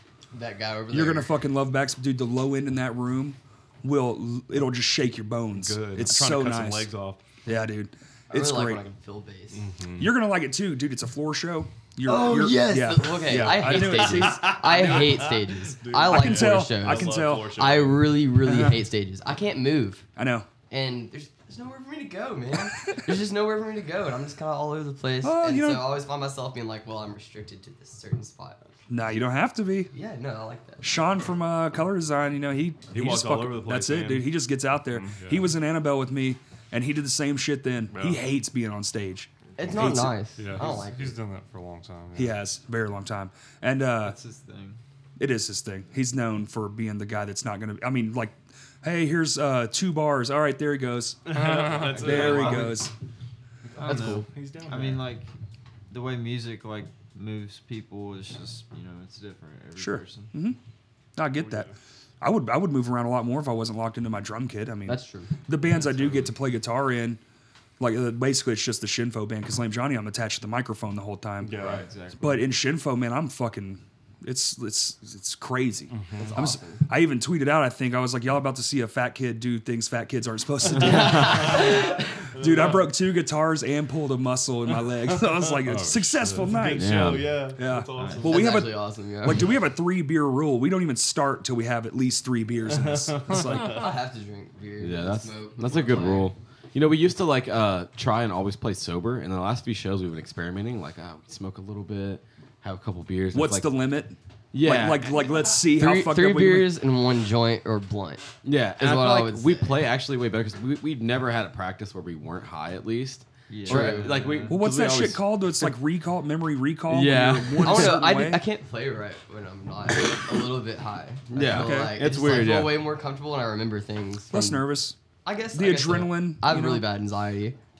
that guy over there. You're gonna fucking love backs, dude. The low end in that room will it'll just shake your bones. Good. It's I'm so trying to cut nice. some legs off. Yeah, dude. I It's really like great. when I can fill bass. You're gonna like it too, dude. It's a floor show. You're, Oh you're- yes. yeah, okay. yeah, I hate knew it, dude. stages. I hate stages. I I like can floor tell. shows. I can Love tell. floor show. I really, really Uh-huh. hate stages. I can't move, I know. and there's there's nowhere for me to go, man. there's just nowhere for me to go, and I'm just kind of all over the place. Oh, and you so know- I always find myself being like, well, I'm restricted to this certain spot. Nah, you don't have to be. Yeah, no, I like that. Sean from uh, Color Design, you know, he He just walks all fucking- over the place, That's it, man. Mm-hmm. dude. He just gets out there. yeah. He was in Annabelle with me, and he did the same shit. Then he Yeah. hates being on stage. It's not Hates it. nice. Yeah, I don't he's- like He's it. done that for a long time. He has a very long time, and uh, That's his thing. it is his thing. He's known for being the guy that's not gonna. I mean, like, hey, here's uh, two bars. All right, there he goes. That's it. There he goes. I don't know. I mean, like the way music like moves people is just you know it's different. Every Sure. Mm-hmm. Person. I get that. I would I would move around a lot more if I wasn't locked into my drum kit. I mean, That's true. the bands I do get to play guitar in, like uh, basically it's just the Shinfo band because Lame Johnny, I'm attached to the microphone the whole time. Yeah. Right. Exactly. But in Shinfo, man, I'm fucking. It's it's it's crazy. It's I'm s- awesome. I even tweeted out. I think I was like, "Y'all about to see a fat kid do things fat kids aren't supposed to do." Dude, I broke two guitars and pulled a muscle in my leg. So I was like, a "Successful night." Yeah. yeah. Yeah. That's awesome. Well, we That's have actually a awesome. Yeah. like, do we have a three beer rule? We don't even start till we have at least three beers in us. It's like, I have to drink beer. Yeah, and that's smoke that's before a good playing. rule. You know, we used to like uh, try and always play sober. And the last few shows, we've been experimenting. Like, ah, we smoke a little bit, have a couple beers. and what's it's like, the limit? Yeah. Like, like, like let's see how Three, fucked three up we can- beers and one joint or blunt. Yeah, and is I what feel I like would we say. play actually way better because we, we've never had a practice where we weren't high at least. Yeah. Or, True. like we. Well, what's 'cause we that always- shit called? It's like recall, memory recall. when Yeah. you're one I don't know. certain I, way? d- I can't play right when I'm not a little bit high. I Yeah. feel Okay. like, It's just, weird, Like, feel yeah. way more comfortable and I remember things. Less from- nervous. I guess The I guess so. adrenaline, I have you know? really bad anxiety.